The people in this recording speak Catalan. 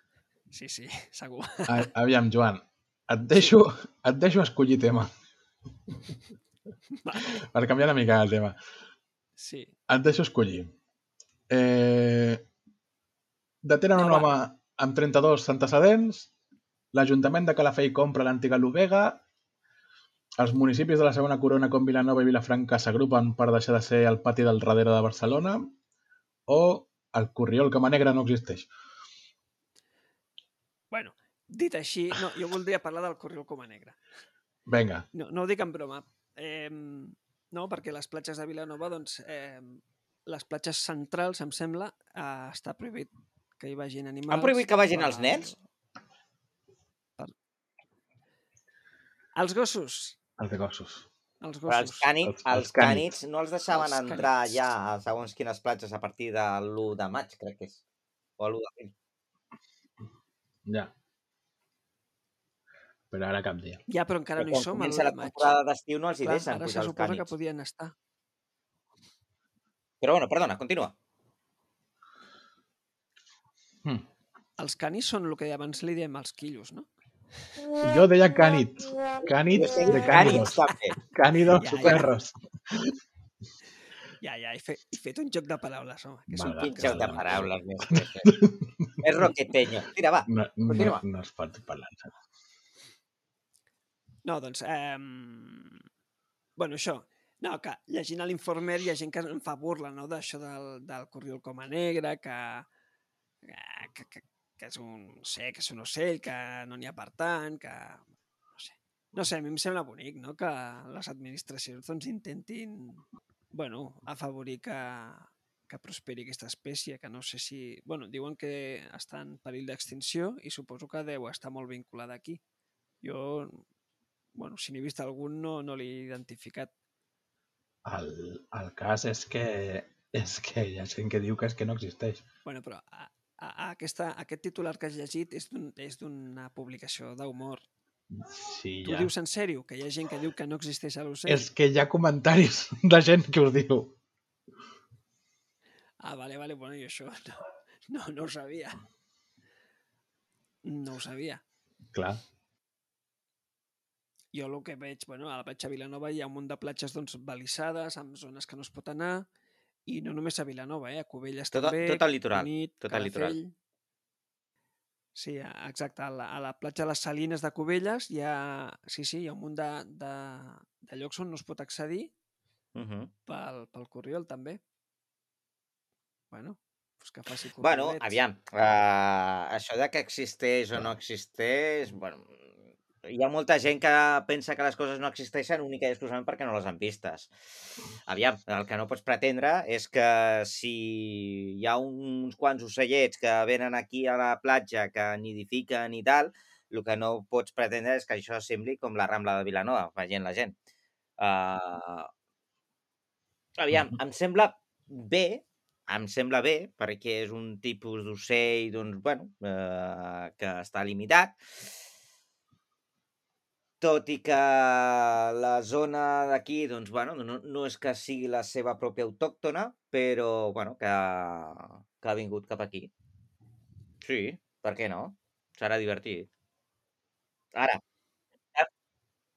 Sí, sí, segur. A- Aviam, Joan, et deixo, et deixo escollir tema, Va, per canviar una mica el tema. sí. Et deixo escollir. Eh, detenen No, un va. home amb 32 antecedents, l'Ajuntament de Calafell compra l'antiga Lubega, els municipis de la segona corona com Vilanova i Vilafranca s'agrupen per deixar de ser el pati del darrere de Barcelona o el corriol Cama Negra no existeix. Bueno, dit així, no, jo voldria parlar del Corriol Coma Negra. Vinga, No, no ho dic en broma. Eh, no, perquè les platges de Vilanova, doncs, eh, les platges centrals, em sembla, eh, està prohibit que hi vagin animals. prohibit que vagin per- els nens? Per... Els gossos. els de gossos. Els Però els gossos. cànids, Els- els, els cànids. cànids no els deixaven Els entrar cànids. ja a segons quines platges a partir de l'1 de maig, crec que és. O l'1 d'abril. Ja. Però ara cap dia. Ja, però encara Però no hi quan som. comença l'u la de maig. temporada d'estiu no els hi Clar, deixen ara pujar se els suposa que cànids. podien estar. Però bueno, perdona, continua. Hm. Els canis són el que abans li diem els quillos, no? Jo deia cànids. Cànids de cànidos. Cànids, també. Cànidos Ja, ja. perros. Ja, ja, he fet, he fet un joc de paraules, home. Que és un Vale. Quin podcast. joc de Perdona. paraules més. que això. És roqueteño. Tira, va. No, no, Continua. no es pot parlar. No, doncs... Eh... Bueno, això. No, que llegint a l'informer hi ha gent que en fa burla, no?, d'això del, del Corriol Coma Negra, que, eh, que, que, que és un, no sé, que és un ocell, que no n'hi ha per tant, que... No sé. no sé, a mi em sembla bonic, no?, que les administracions doncs, intentin, bueno, afavorir que, que prosperi aquesta espècie, que no sé si... Bueno, diuen que està en perill d'extinció i suposo que deu estar molt vinculada aquí. Jo bueno, si n'he vist algun no, no l'he identificat. El, el cas és que és que hi ha gent que diu que és que no existeix. Bueno, però a, a, a aquesta, aquest titular que has llegit és d'un- és d'una publicació d'humor. Sí, Tu ja. dius en sèrio que hi ha gent que diu que no existeix a l'ocell? És que hi ha comentaris de gent que us diu. Ah, vale, vale, bueno, jo això no, no, no ho sabia. No ho sabia. Clar, Jo el que veig, bueno, a la platja Vilanova hi ha un munt de platges doncs, balissades, amb zones que no es pot anar, i no només a Vilanova, eh? a Cubelles Tota, Tot, també, tot el litoral. Cunit, tot el litoral. Calafell. Sí, a- exacte. A la, a la platja de les Salines de Cubelles hi ha, sí, sí, hi ha un munt de, de, de llocs on no es pot accedir Uh -huh. pel, pel Corriol, també. Bueno, doncs que faci Bueno, corriolets. aviam. Uh, això de que existeix o no existeix... Bueno, hi ha molta gent que pensa que les coses no existeixen única i exclusivament perquè no les han vistes. Aviam, el que no pots pretendre és que si hi ha uns quants ocellets que venen aquí a la platja que nidifiquen i tal, el que no pots pretendre és que això sembli com la Rambla de Vilanova, veient la gent. Uh, aviam, em sembla bé, em sembla bé, perquè és un tipus d'ocell, doncs, bueno, eh, que està limitat, tot i que la zona d'aquí, doncs, bueno, no, no és que sigui la seva pròpia autòctona, però, bueno, que, que ha vingut cap aquí. Sí, per què no? Serà divertit. Ara,